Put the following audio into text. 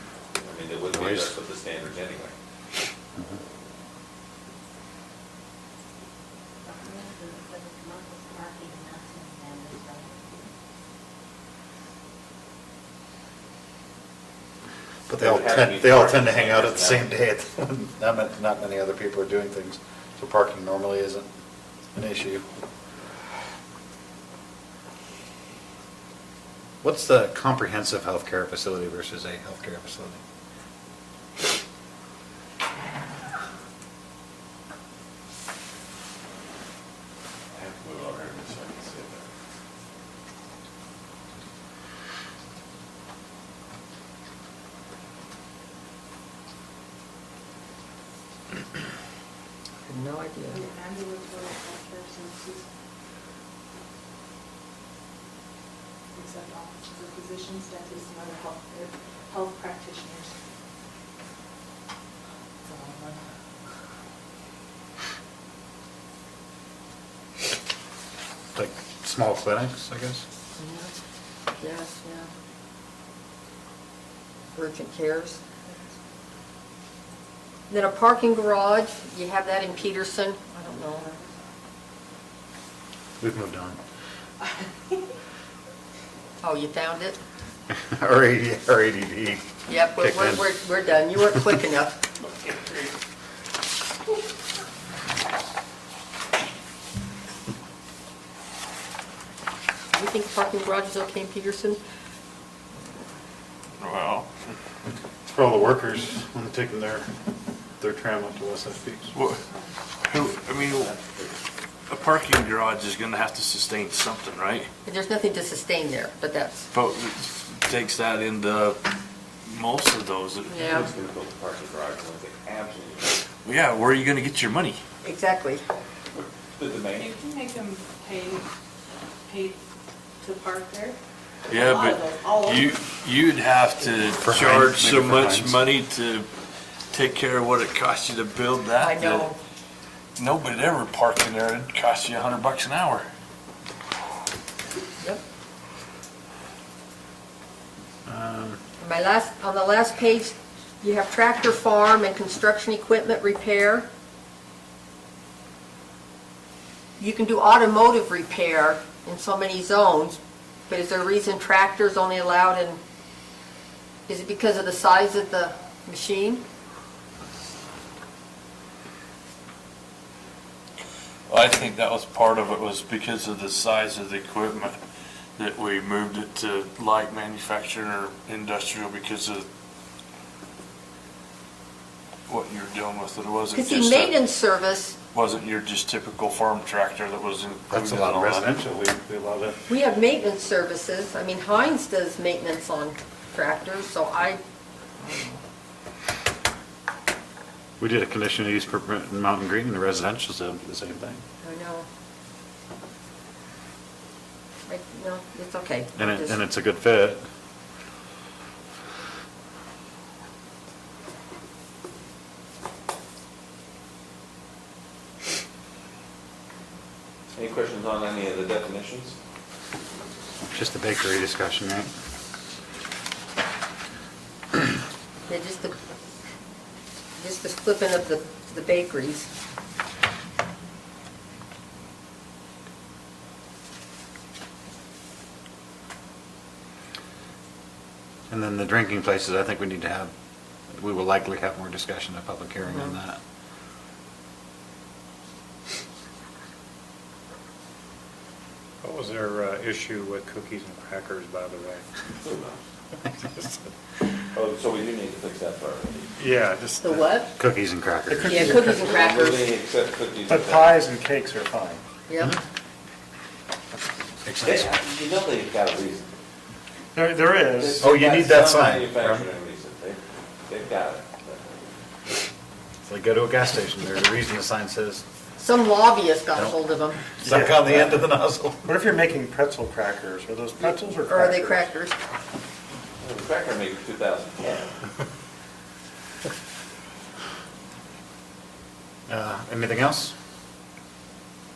mean, they wouldn't be Noise. addressed with the standards anyway. But they all It has to be tend, they all tend to parking hang out at the same standards day. Not, ma- not many other people are doing things, so parking normally isn't an issue. What's the comprehensive healthcare facility versus a healthcare facility? I have to move over here so I can see it. I have no idea. Except offices of physicians, dentists, and other health, health practitioners. It's a long one. Like, small clinics, I guess? Yeah, Yes, yeah. Urgent cares. Then a parking garage, you have that in Peterson, I don't know. We've moved on. Oh, you found it? Our AD our ADD. Yep, we're, kicked we're- in. we're, we're done, you weren't quick enough. You think parking garage is okay in Peterson? Well, It's for all the workers, when they take them their, their tram up to West Side Peaks. wha- who, I mean, a parking garage is gonna have to sustain something, right? There's nothing to sustain there, but that's, But takes that into most of those. Yeah. Who's gonna build a parking garage unless they absolutely, Yeah, where are you gonna get your money? exactly. the domain? You can make them pay, pay to park there. A Yeah, lot of those, all but of you, them. you'd have to For Heinz, charge so maybe for much Heinz. money to take care of what it costs you to build that. I know. that Nobody'd ever park in there. It'd cost you a hundred bucks an hour. Yep. Um, On My last, on the last page, you have tractor farm and construction equipment repair. You can do automotive repair in so many zones, but is there a reason tractors only allowed in, is it because of the size of the machine? Well, I think that was part of it was because of the size of the equipment that we moved it to light manufacturing or industrial because of what you're dealing with. It wasn't Because see, just, a- maintenance service, wasn't your just typical farm tractor that was included. That's a in lot of all that. residential, we, we love it. we have maintenance services. I mean, Heinz does maintenance on tractors, so I, We did a conditional use permit in Mountain Green, and the residential's did the same thing. I know. I, no, it's okay. And it, Just- and it's a good fit. Any questions on any of the definitions? Just a bakery discussion, right? Yeah, just the, just the flipping of the, the bakeries. And then the drinking places, I think we need to have, we will likely have more discussion at public hearing on Mhm. that. What was their uh, issue with cookies and crackers, by the way? Who knows? Oh, so we do need to fix that part. Yeah, just. The what? Cookies and crackers. Yeah, cookies and Really crackers. accept cookies. But pies and cakes are fine. Yep. Makes They- sense. You know they've got a reason. There, there is. They've Oh, you got need that some sign, right? Manufacturing reason, they, they've got it. It's like go to a gas station, there's a reason the sign says, Some lobbyist got a Nope. hold of them. suck on the end of the nozzle. What if you're making pretzel crackers? Are those pretzels or Or are crackers? they crackers? Well, The cracker maker, two thousand ten. Uh, Anything else?